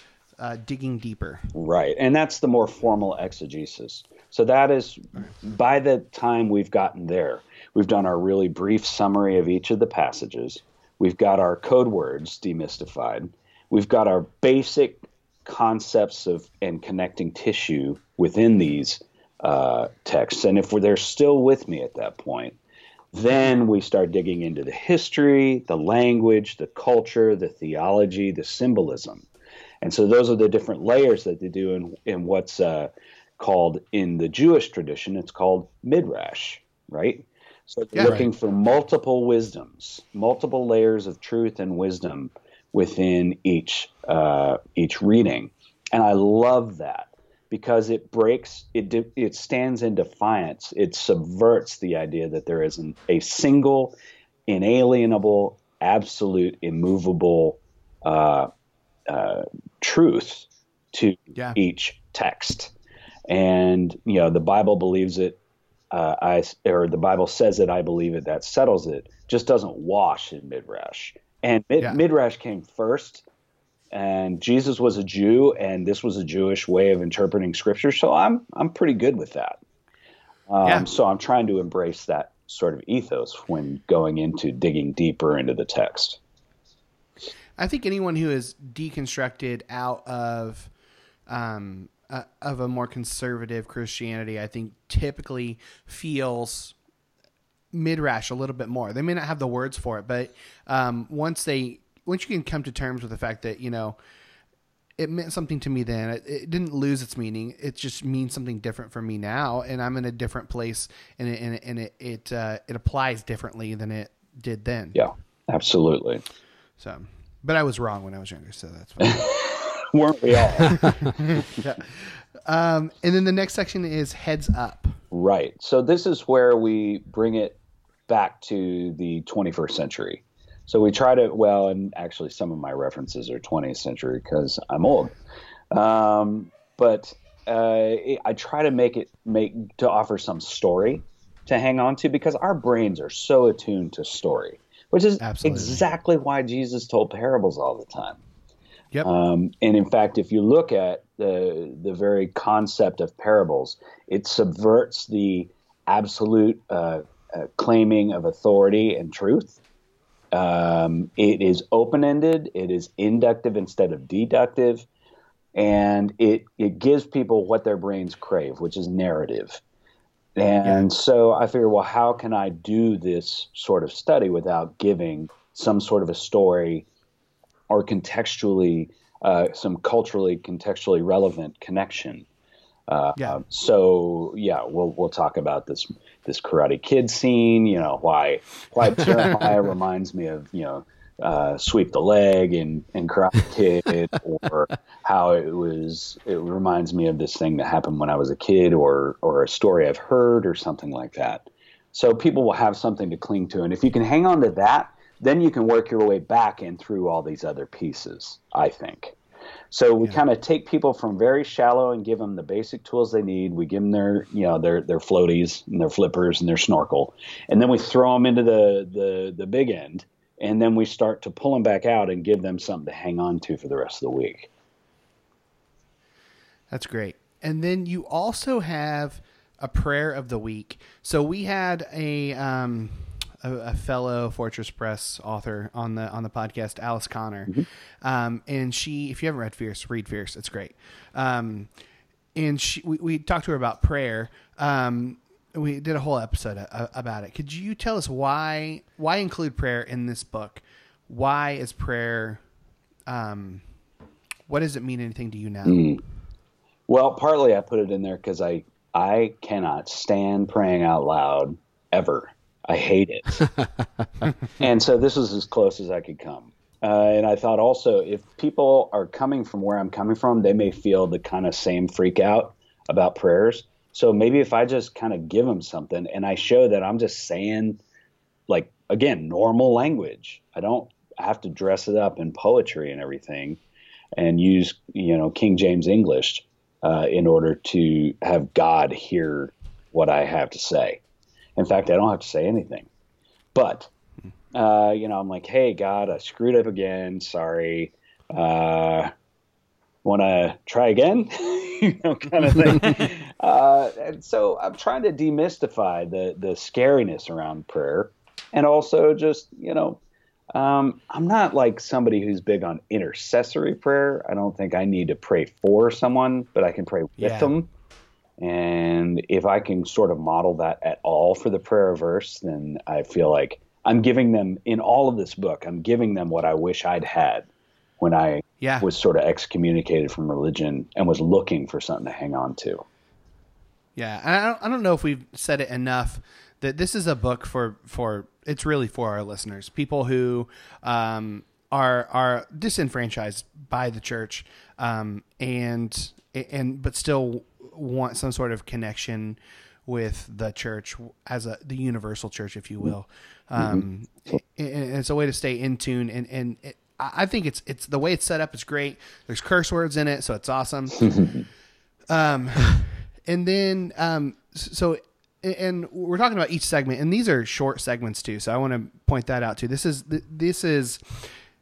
uh, digging deeper. Right. And that's the more formal exegesis. So that is by the time we've gotten there, we've done our really brief summary of each of the passages. We've got our code words demystified. We've got our basic concepts of and connecting tissue within these uh, texts. And if they're still with me at that point, then we start digging into the history, the language, the culture, the theology, the symbolism. And so those are the different layers that they do in, in what's uh, called in the Jewish tradition, it's called midrash, right? So Yeah. looking for multiple wisdoms, multiple layers of truth and wisdom within each uh, each reading, and I love that because it breaks it de- it stands in defiance. It subverts the idea that there is an, a single, inalienable, absolute, immovable uh, uh, truth to Yeah. each text. And you know, the Bible believes it. Uh, I or the Bible says it. I believe it. That settles it. Just doesn't wash in midrash. And mid, midrash came first. And Jesus was a Jew, and this was a Jewish way of interpreting Scripture. So I'm I'm pretty good with that. Um, So I'm trying to embrace that sort of ethos when going into digging deeper into the text. I think anyone who is deconstructed out of um, uh, of a more conservative Christianity, I think typically feels midrash a little bit more. They may not have the words for it, but um, once they once you can come to terms with the fact that you know it meant something to me then. It, it didn't lose its meaning. It just means something different for me now, and I'm in a different place, and it, and it, and it it, uh, it applies differently than it did then. Yeah, absolutely. So, but I was wrong when I was younger, so that's fine. Weren't we all? Yeah. Um, and then the next section is heads up. Right. So this is where we bring it back to the 21st century. So we try to well, and actually some of my references are 20th century because I'm old. Um, but uh, it- I try to make it make to offer some story to hang on to because our brains are so attuned to story, which is exactly why Jesus told parables all the time. Yep. Um, and in fact, if you look at the the very concept of parables, it subverts the absolute uh, uh, claiming of authority and truth. Um, it is open ended. It is inductive instead of deductive, and it it gives people what their brains crave, which is narrative. And so I figured, well, how can I do this sort of study without giving some sort of a story or contextually, uh, some culturally contextually relevant connection? Uh, yeah. So yeah, we'll we'll talk about this this Karate Kid scene. You know why why Jeremiah reminds me of you know uh, sweep the leg and and Karate Kid, or how it was. It reminds me of this thing that happened when I was a kid, or or a story I've heard, or something like that. So people will have something to cling to, and if you can hang on to that, then you can work your way back and through all these other pieces. I think. So we kind of take people from very shallow and give them the basic tools they need. We give them their, you know, their their floaties and their flippers and their snorkel, and then we throw them into the the the big end, and then we start to pull them back out and give them something to hang on to for the rest of the week. That's great. And then you also have a prayer of the week. So we had a um, a, a fellow Fortress Press author on the on the podcast, Alice Connor, um, and she. If you haven't read Fierce, read Fierce. It's great. Um, and she, we, we talked to her about prayer. Um, we did a whole episode uh, about it. Could you tell us why why include prayer in this book? Why is prayer? Um, what does it mean anything to you now? Mm. Well, partly I put it in there because I I cannot stand praying out loud ever. I hate it, and so this was as close as I could come. Uh, and I thought also if people are coming from where I'm coming from, they may feel the kind of same freak out about prayers. So maybe if I just kind of give them something and I show that I'm just saying, like again, normal language. I don't have to dress it up in poetry and everything, and use you know King James English uh, in order to have God hear what I have to say. In fact, I don't have to say anything. But, uh, you know, I'm like, hey, God, I screwed up again. Sorry. Uh, Want to try again? you know, kind of thing. uh, and so I'm trying to demystify the, the scariness around prayer and also just, you know, um, I'm not like somebody who's big on intercessory prayer. I don't think I need to pray for someone, but I can pray with Yeah. them. And if I can sort of model that at all for the prayer verse, then I feel like I'm giving them in all of this book, I'm giving them what I wish I'd had when I Yeah. was sort of excommunicated from religion and was looking for something to hang on to. Yeah, and I don't, I don't know if we've said it enough that this is a book for for it's really for our listeners, people who um, are are disenfranchised by the church, um, and and but still want some sort of connection with the church as a the universal church, if you will. Um, and- and it's a way to stay in tune and and. It, I I think it's it's the way it's set up is great. There's curse words in it, so it's awesome. Um, and then um, s- so and we're talking about each segment, and these are short segments too. So I want to point that out too. This is th- this is